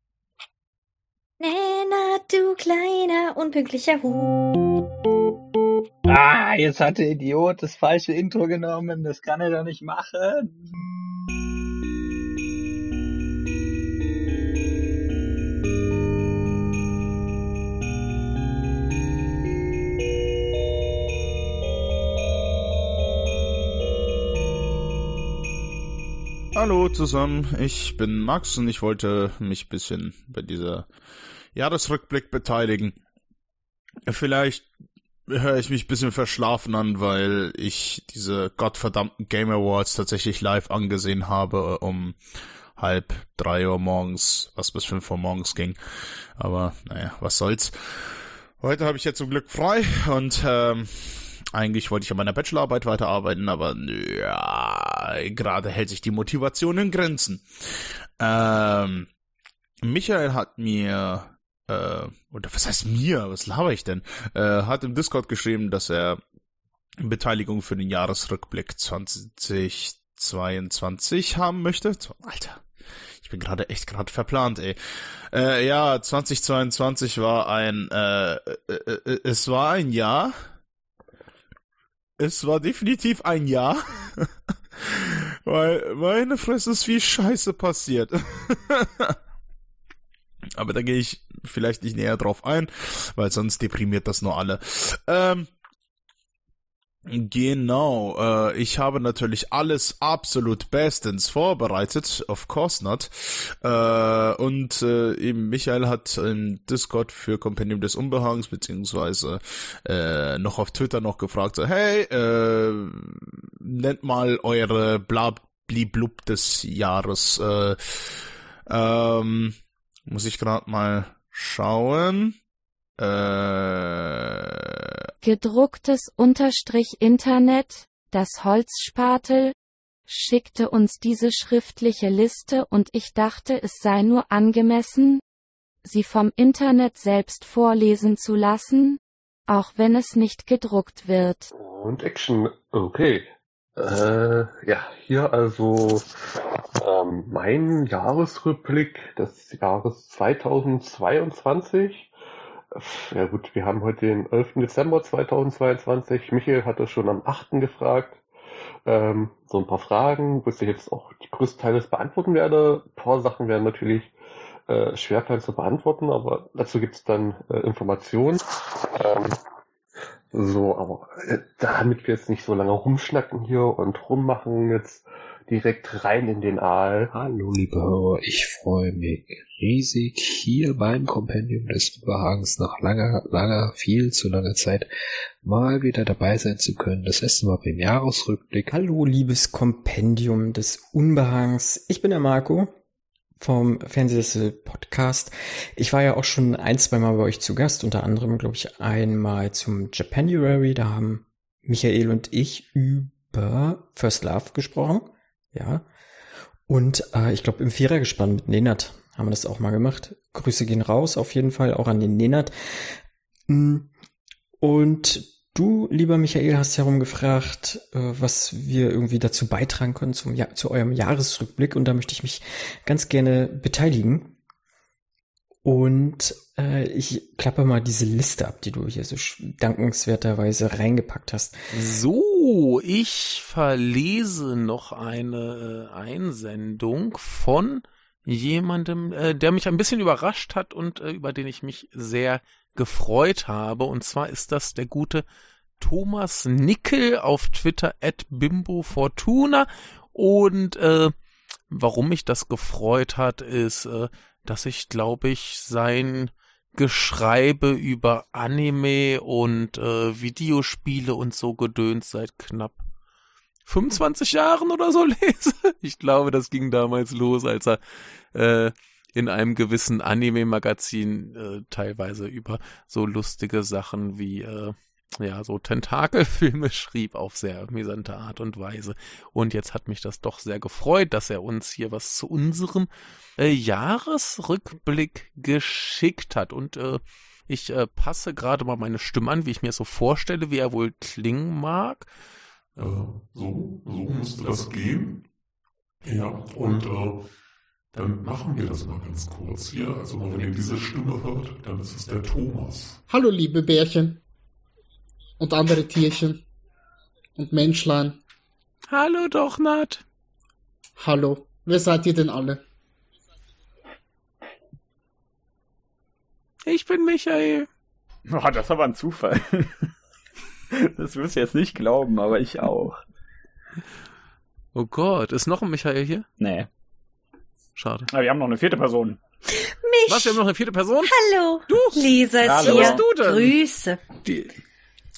Nena, du kleiner, unpünktlicher Hu. Ah, jetzt hat der Idiot das falsche Intro genommen. Das kann er doch nicht machen. Hallo zusammen, ich bin Max und ich wollte mich ein bisschen bei dieser Jahresrückblick beteiligen. Vielleicht höre ich mich ein bisschen verschlafen an, weil ich diese gottverdammten Game Awards tatsächlich live angesehen habe um halb drei Uhr morgens, was bis fünf Uhr morgens ging. Aber naja, was soll's. Heute habe ich ja zum Glück frei und ähm, eigentlich wollte ich an meiner Bachelorarbeit weiterarbeiten, aber ja, gerade hält sich die Motivation in Grenzen. Ähm, Michael hat mir, äh, oder was heißt mir, was laber ich denn, äh, hat im Discord geschrieben, dass er Beteiligung für den Jahresrückblick 2022 haben möchte. Alter, ich bin gerade echt gerade verplant, ey. Äh, ja, 2022 war ein, äh, äh, äh, es war ein Jahr, es war definitiv ein Ja. Weil meine Fresse ist viel Scheiße passiert. Aber da gehe ich vielleicht nicht näher drauf ein, weil sonst deprimiert das nur alle. Ähm, Genau, äh, ich habe natürlich alles absolut bestens vorbereitet, of course not. Äh, und äh, eben Michael hat im Discord für Compendium des Unbehagens, beziehungsweise äh, noch auf Twitter noch gefragt, so, hey, äh, nennt mal eure Blabli-Blub des Jahres. Äh, ähm, muss ich gerade mal schauen. Äh, gedrucktes Unterstrich Internet, das Holzspatel, schickte uns diese schriftliche Liste und ich dachte es sei nur angemessen, sie vom Internet selbst vorlesen zu lassen, auch wenn es nicht gedruckt wird. Und Action, okay. Äh, ja, hier also ähm, mein Jahresrückblick des Jahres 2022. Ja gut, wir haben heute den 11. Dezember 2022. Michael hat das schon am 8. gefragt. Ähm, so ein paar Fragen, bis ich jetzt auch die größten Teile beantworten werde. Ein paar Sachen werden natürlich äh, schwerfallen zu beantworten, aber dazu gibt es dann äh, Informationen. Ähm, so, aber äh, damit wir jetzt nicht so lange rumschnacken hier und rummachen, jetzt direkt rein in den Aal. Hallo, liebe Hörer, ich freue mich riesig, hier beim Kompendium des Überhagens nach langer, langer, viel zu langer Zeit mal wieder dabei sein zu können. Das erste Mal beim Jahresrückblick. Hallo, liebes Kompendium des Unbehagens. Ich bin der Marco vom Fernsehsessel Podcast. Ich war ja auch schon ein, zwei Mal bei euch zu Gast, unter anderem, glaube ich, einmal zum Japanuary. Da haben Michael und ich über First Love gesprochen. Ja. Und äh, ich glaube, im Vierergespann mit Nenat haben wir das auch mal gemacht. Grüße gehen raus, auf jeden Fall auch an den Nenat. Mm, und du, lieber Michael, hast herumgefragt, äh, was wir irgendwie dazu beitragen können zum, zu eurem Jahresrückblick. Und da möchte ich mich ganz gerne beteiligen. Und äh, ich klappe mal diese Liste ab, die du hier so dankenswerterweise reingepackt hast. So, ich verlese noch eine äh, Einsendung von jemandem, äh, der mich ein bisschen überrascht hat und äh, über den ich mich sehr gefreut habe. Und zwar ist das der gute Thomas Nickel auf Twitter at Bimbo Fortuna. Und äh, warum mich das gefreut hat, ist, äh, dass ich, glaube ich, sein Geschreibe über Anime und äh, Videospiele und so gedöns seit knapp 25 Jahren oder so lese. Ich glaube, das ging damals los, als er äh, in einem gewissen Anime-Magazin äh, teilweise über so lustige Sachen wie äh, ja, so Tentakelfilme schrieb auf sehr amüsante Art und Weise. Und jetzt hat mich das doch sehr gefreut, dass er uns hier was zu unserem äh, Jahresrückblick geschickt hat. Und äh, ich äh, passe gerade mal meine Stimme an, wie ich mir so vorstelle, wie er wohl klingen mag. Äh, so. müsste das gehen. Ja, und äh, dann machen wir das mal ganz kurz hier. Also wenn ihr diese Stimme hört, dann ist es der Thomas. Hallo liebe Bärchen und andere Tierchen und Menschlein. Hallo doch, Nat. Hallo, wer seid ihr denn alle? Ich bin Michael. Oh, das ist aber ein Zufall. Das wirst du jetzt nicht glauben, aber ich auch. Oh Gott, ist noch ein Michael hier? Nee. Schade. Aber wir haben noch eine vierte Person. Mich. Was, wir haben noch eine vierte Person? Hallo. Du. Lisa ist Hallo. hier. Was bist du denn? Grüße. Die,